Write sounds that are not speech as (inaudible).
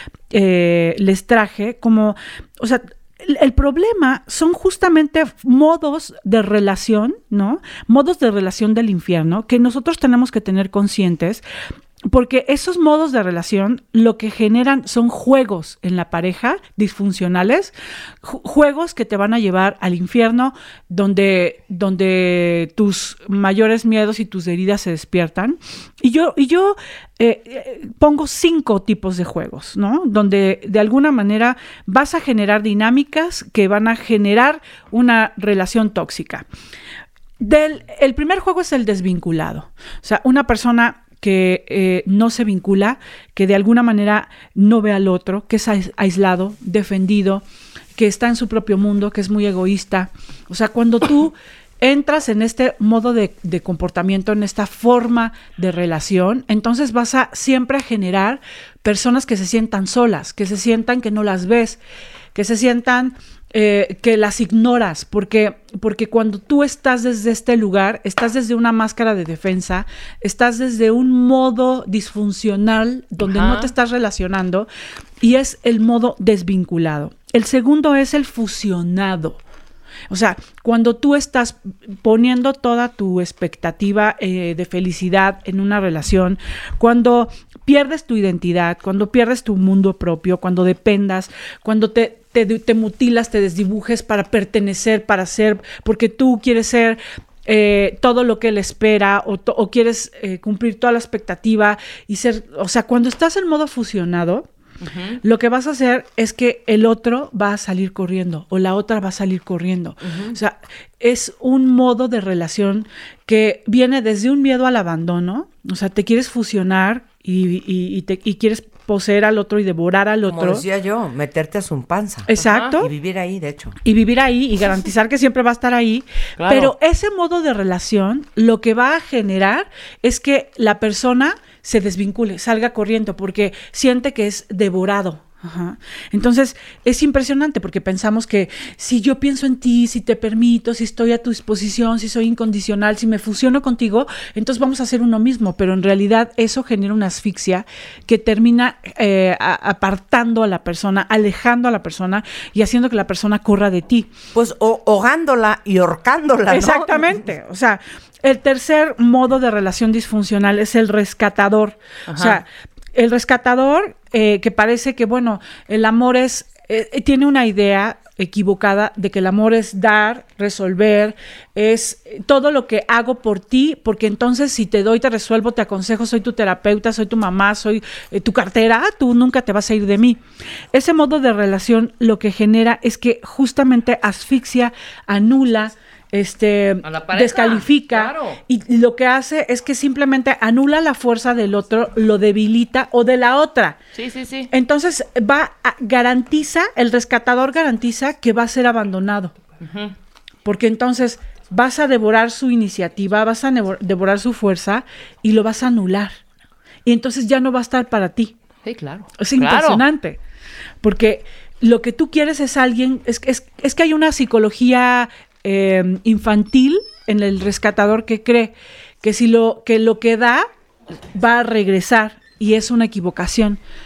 eh, les traje, como, o sea, el, problema son justamente modos de relación, ¿no? Modos de relación del infierno que nosotros tenemos que tener conscientes porque esos modos de relación lo que generan son juegos en la pareja disfuncionales, ju- juegos que te van a llevar al infierno donde, donde tus mayores miedos y tus heridas se despiertan. Y yo, y yo eh, eh, pongo cinco tipos de juegos, ¿no? Donde de alguna manera vas a generar dinámicas que van a generar una relación tóxica. Del, el primer juego es el desvinculado. O sea, una persona que eh, no se vincula, que de alguna manera no ve al otro, que es ais- aislado, defendido, que está en su propio mundo, que es muy egoísta. O sea, cuando tú (coughs) entras en este modo de, de comportamiento, en esta forma de relación, entonces vas a siempre a generar personas que se sientan solas, que se sientan que no las ves, que se sientan eh, que las ignoras, porque, porque cuando tú estás desde este lugar, estás desde una máscara de defensa, estás desde un modo disfuncional donde Ajá. no te estás relacionando y es el modo desvinculado. El segundo es el fusionado. O sea, cuando tú estás poniendo toda tu expectativa eh, de felicidad en una relación, cuando pierdes tu identidad, cuando pierdes tu mundo propio, cuando dependas, cuando te, te, mutilas, te desdibujes para pertenecer, para ser, porque tú quieres ser eh, todo lo que él espera o quieres eh, cumplir toda la expectativa y ser, o sea, cuando estás en modo fusionado, lo que vas a hacer es que el otro va a salir corriendo o la otra va a salir corriendo. O sea, es un modo de relación que viene desde un miedo al abandono. O sea, te quieres fusionar y, y- y te- y quieres poseer al otro y devorar al Como otro. decía yo, meterte a su panza. Exacto. Y vivir ahí, de hecho. y vivir ahí y garantizar que siempre va a estar ahí. (laughs) Claro. Pero ese modo de relación lo que va a generar es que la persona se desvincule, salga corriendo, porque siente que es devorado. Ajá. Entonces es impresionante porque pensamos que si yo pienso en ti, si te permito, si estoy a tu disposición, si soy incondicional, si me fusiono contigo, entonces vamos a hacer uno mismo. Pero en realidad eso genera una asfixia que termina eh, apartando a la persona, alejando a la persona y haciendo que la persona corra de ti. Pues ahogándola y horcándola, ¿no? Exactamente. O sea, el tercer modo de relación disfuncional es el rescatador. O sea, el rescatador eh, que parece que, bueno, el amor es, eh, tiene una idea equivocada de que el amor es dar, resolver, es todo lo que hago por ti, porque entonces si te doy, te resuelvo, te aconsejo, soy tu terapeuta, soy tu mamá, soy eh, tu cartera, tú nunca te vas a ir de mí. Ese modo de relación lo que genera es que justamente asfixia, anula, este descalifica claro. y lo que hace es que simplemente anula la fuerza del otro, lo debilita o de la otra. Sí, sí, sí. Entonces va a, garantiza, el rescatador garantiza que va a ser abandonado. Porque entonces vas a devorar su iniciativa, vas a devorar su fuerza y lo vas a anular. Y entonces ya no va a estar para ti. Sí, claro. Es Claro. impresionante. Porque lo que tú quieres es alguien, es, es, es que hay una psicología eh, infantil en el rescatador que cree que si lo que lo que da va a regresar y es una equivocación.